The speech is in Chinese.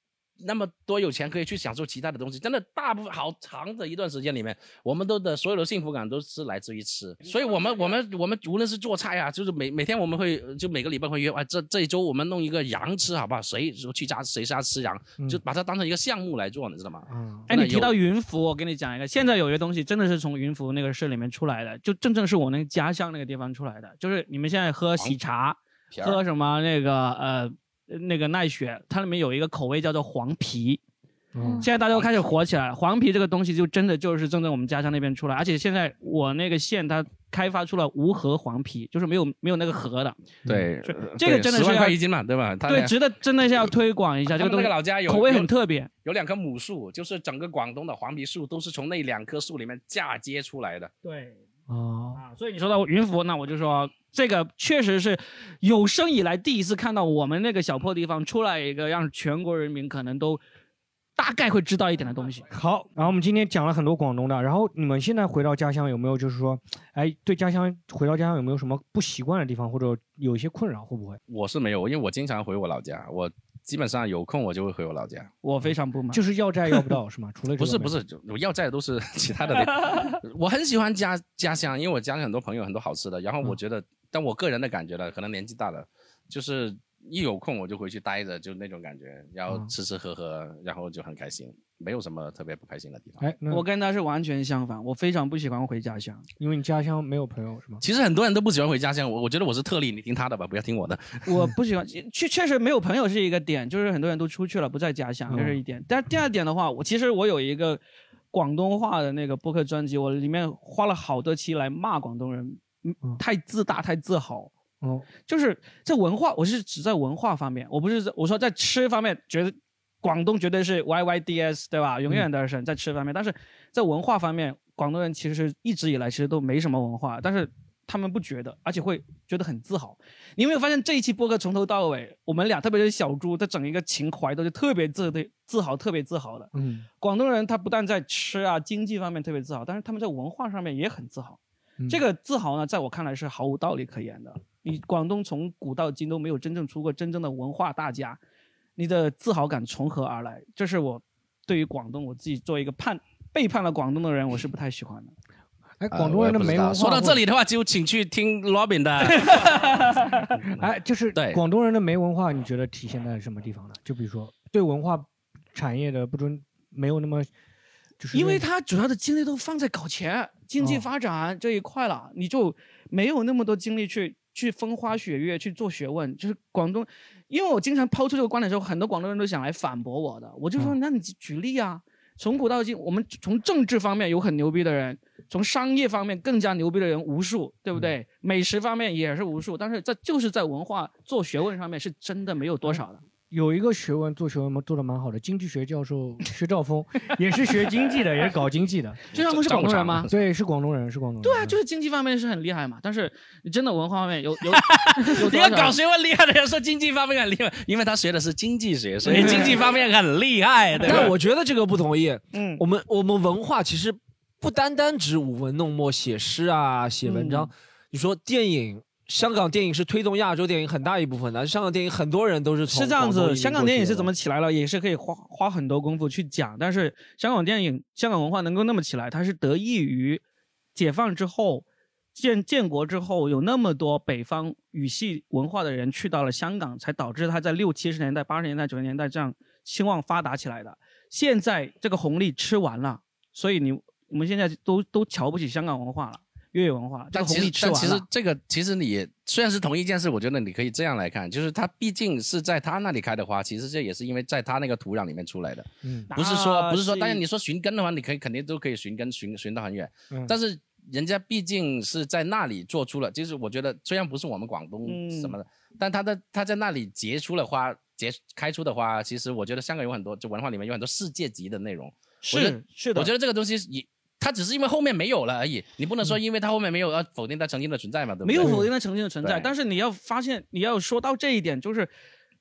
那么多有钱可以去享受其他的东西，真的大部分好长的一段时间里面，我们都的所有的幸福感都是来自于吃，所以我们我们我们无论是做菜啊，就是每每天我们会就每个礼拜会约啊，这这一周我们弄一个羊吃好不好？谁说去家谁家吃羊，就把它当成一个项目来做，你知道吗？嗯，嗯哎，那你提有到云浮，我跟你讲一个，现在有一个东西真的是从云浮那个市里面出来的，就真正是我那个家乡那个地方出来的，就是你们现在喝喜茶，皮喝什么那个呃那个奈雪，它里面有一个口味叫做黄皮。嗯现在大家都开始火起来了，黄皮这个东西就真的就是正在我们家乡那边出来，而且现在我那个县它开发出了无核黄皮，就是没有没有那个核的，对，这个真的是十万要块一斤嘛，对吧？他对，那值得真的是要推广一他下这们个东那个，西老家有口味有很特别。有两棵母树，就是整个广东的黄皮树都是从那两棵树里面嫁接出来的。对，哦，啊，所以你说到云浮，那我就说这个确实是有生以来第一次看到我们那个小破地方出来一个让全国人民可能都大概会知道一点的东西。好，然后我们今天讲了很多广东的，然后你们现在回到家乡有没有就是说，哎，对家乡回到家乡有没有什么不习惯的地方，或者有一些困扰，会不会？我是没有，因为我经常回我老家，我基本上有空我就会回我老家。我非常不满，就是要债要不到是吗？除了这不个是没不有，是，我要债的都是 其他的地方。我很喜欢家家乡，因为我家里很多朋友，很多好吃的。然后嗯我觉得，但我个人的感觉呢，可能年纪大了，就是一有空我就回去待着，就那种感觉，然后嗯吃吃喝喝，然后就很开心，没有什么特别不开心的地方。哎，那我跟他是完全相反，我非常不喜欢回家乡。因为你家乡没有朋友是嗯吗？其实很多人都不喜欢回家乡，我我觉得我是特例，你听他的吧，不要听我的。我不喜欢，确确实没有朋友是一个点，就是很多人都出去了，不在家乡，哦这是一点。但第二点的话，我其实我有一个广东话的那个播客专辑，我里面花了好多期来骂广东人，嗯嗯太自大，太自豪。哦，就是在文化，我是指在文化方面，我不是在我说在吃方面，觉得广东绝对是 Y Y D S 对吧？永远的神在吃方面，但是在文化方面，广东人其实一直以来其实都没什么文化，但是他们不觉得，而且会觉得很自豪。你有没有发现这一期播客从头到尾，我们俩特别是小猪，他整一个情怀都是特别自对自豪，特别自豪的。嗯，广东人他不但在吃啊经济方面特别自豪，但是他们在文化上面也很自豪。嗯这个自豪呢，在我看来是毫无道理可言的。你广东从古到今都没有真正出过真正的文化大家，你的自豪感从何而来？这是我对于广东我自己作为一个叛背叛了广东的人，我是不太喜欢的。哎，广东人呃的没文化说到这里的话，就请去听 Robin 的。哎，就是对广东人的没文化，你觉得体现在什么地方呢？就比如说对文化产业的不尊，没有那么就是因为那他主要的精力都放在搞钱、经济发展这一块了，你就没有那么多精力去去风花雪月去做学问。就是广东，因为我经常抛出这个观点的时候，很多广东人都想来反驳我的，我就说，那你举例啊。从古到今，我们从政治方面有很牛逼的人，从商业方面更加牛逼的人无数，对不对？美食方面也是无数，但是在就是在文化做学问上面是真的没有多少的。有一个学问做学问嘛做的蛮好的，经济学教 授薛兆丰也是学经济的，也是搞经济的。薛兆丰是广东人吗对，是广东人，是广东人。对啊，就是经济方面是很厉害嘛，但是你真的文化方面有有有你多要少？搞学问厉害的人说经济方面很厉害，因为他学的是经济学，所以经济方面很厉害。对吧但我觉得这个不同意。嗯，我们我们文化其实不单单指舞文弄墨、写诗啊、写文章。嗯你说电影，香港电影是推动亚洲电影很大一部分的。香港电影很多人都是从是这样广东移子，民香过港去电影是的怎么起来了，也是可以花花很多功夫去讲。但是香港电影、香港文化能够那么起来，它是得益于解放之后、建建国之后，有那么多北方语系文化的人去到了香港，才导致它在六七十年代、八十年代、九十年代这样兴旺发达起来的。现在这个红利吃完了，所以你我们现在都都瞧不起香港文化了。粤语文化，这但个其红实利，吃但完了。其实这个，其实你虽然是同一件事，我觉得你可以这样来看，就是它毕竟是在他那里开的花，其实这也是因为在他那个土壤里面出来的，嗯不是说那不是说，是当然你说寻根的话，你可以肯定都可以寻根寻寻到很远，嗯但是人家毕竟是在那里做出了，就是我觉得虽然不是我们广东嗯什么的，但他在他在那里结出了花，结开出的花，其实我觉得香港有很多，就文化里面有很多世界级的内容，我觉得是是的嗯我觉得这个东西也。它只是因为后面没有了而已，你不能说因为它后面没有而否定它曾经的存在嘛，对不没对？有否定它曾经的存在，对但是你要发现，你要说到这一点，就是